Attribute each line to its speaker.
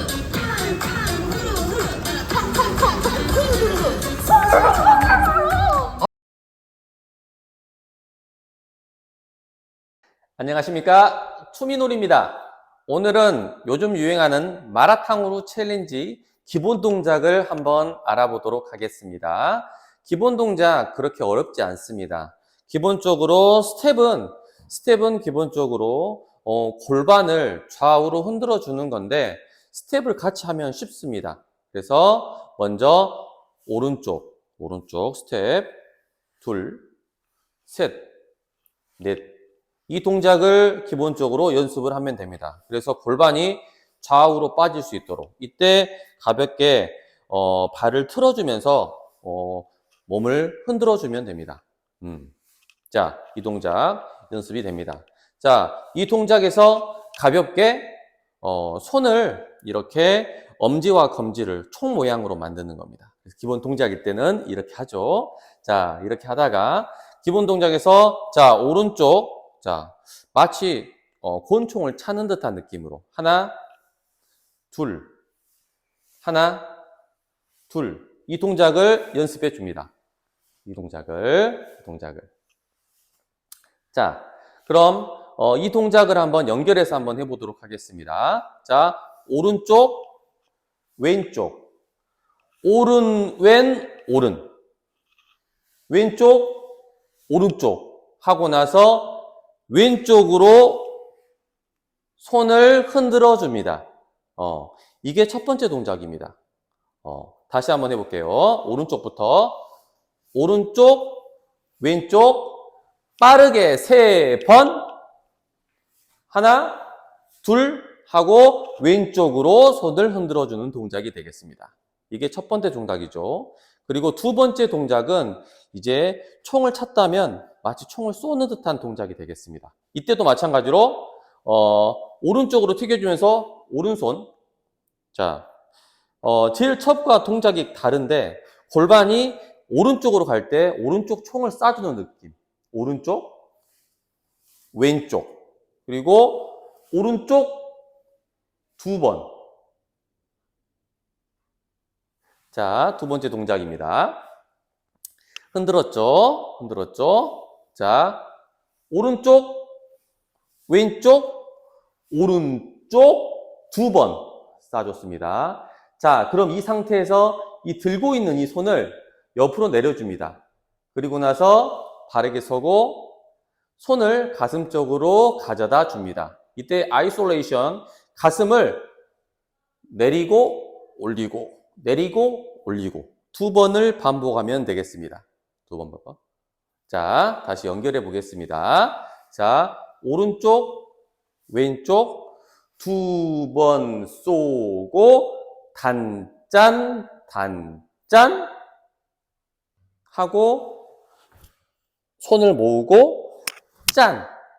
Speaker 1: 안녕하십니까? 추미놀입니다. 오늘은 요즘 유행하는 마라탕으로 챌린지 기본 동작을 한번 알아보도록 하겠습니다. 기본 동작 그렇게 어렵지 않습니다. 기본적으로 스텝은 스텝은 기본적으로 어, 골반을 좌우로 흔들어 주는 건데 스텝을 같이 하면 쉽습니다 그래서 먼저 오른쪽 오른쪽 스텝 둘 셋 넷 이 동작을 기본적으로 연습을 하면 됩니다. 그래서 골반이 좌우로 빠질 수 있도록 이때 가볍게 어, 발을 틀어주면서 어, 몸을 흔들어 주면 됩니다. 음. 자, 이 동작 연습이 됩니다. 자, 이 동작에서 가볍게 어, 손을 이렇게 엄지와 검지를 총 모양으로 만드는 겁니다. 기본 동작일 때는 이렇게 하죠. 자, 이렇게 하다가 기본 동작에서 자 오른쪽 자, 마치 어, 곤충을 차는 듯한 느낌으로 하나, 둘, 하나, 둘. 이 동작을 연습해 줍니다. 이 동작을, 이 동작을. 자, 그럼 어, 이 동작을 한번 연결해서 한번 해보도록 하겠습니다. 자, 오른쪽, 왼쪽, 오른, 왼, 오른, 왼쪽, 오른쪽 하고 나서 왼쪽으로 손을 흔들어 줍니다. 어, 이게 첫 번째 동작입니다. 어, 다시 한번 해볼게요. 오른쪽부터. 오른쪽, 왼쪽, 빠르게 세 번. 하나, 둘, 하고 왼쪽으로 손을 흔들어 주는 동작이 되겠습니다. 이게 첫 번째 동작이죠. 그리고 두 번째 동작은 이제 총을 찼다면 마치 총을 쏘는 듯한 동작이 되겠습니다. 이때도 마찬가지로 어, 오른쪽으로 튀겨주면서 오른손 자 어, 제일 첫과 동작이 다른데 골반이 오른쪽으로 갈 때 오른쪽 총을 쏴주는 느낌 오른쪽 왼쪽 그리고 오른쪽 두 번. 자, 두 번째 동작입니다. 흔들었죠? 흔들었죠? 자, 오른쪽, 왼쪽, 오른쪽 두번 쏴줬습니다. 자, 그럼 이 상태에서 이 들고 있는 이 손을 옆으로 내려줍니다. 그리고 나서 바르게 서고 손을 가슴 쪽으로 가져다 줍니다. 이때 아이솔레이션, 가슴을 내리고 올리고 내리고 올리고 두 번을 반복하면 되겠습니다. 두 번 반복. 자, 다시 연결해 보겠습니다. 자, 오른쪽, 왼쪽 두 번 쏘고 단짠, 단짠 하고 손을 모으고 짠.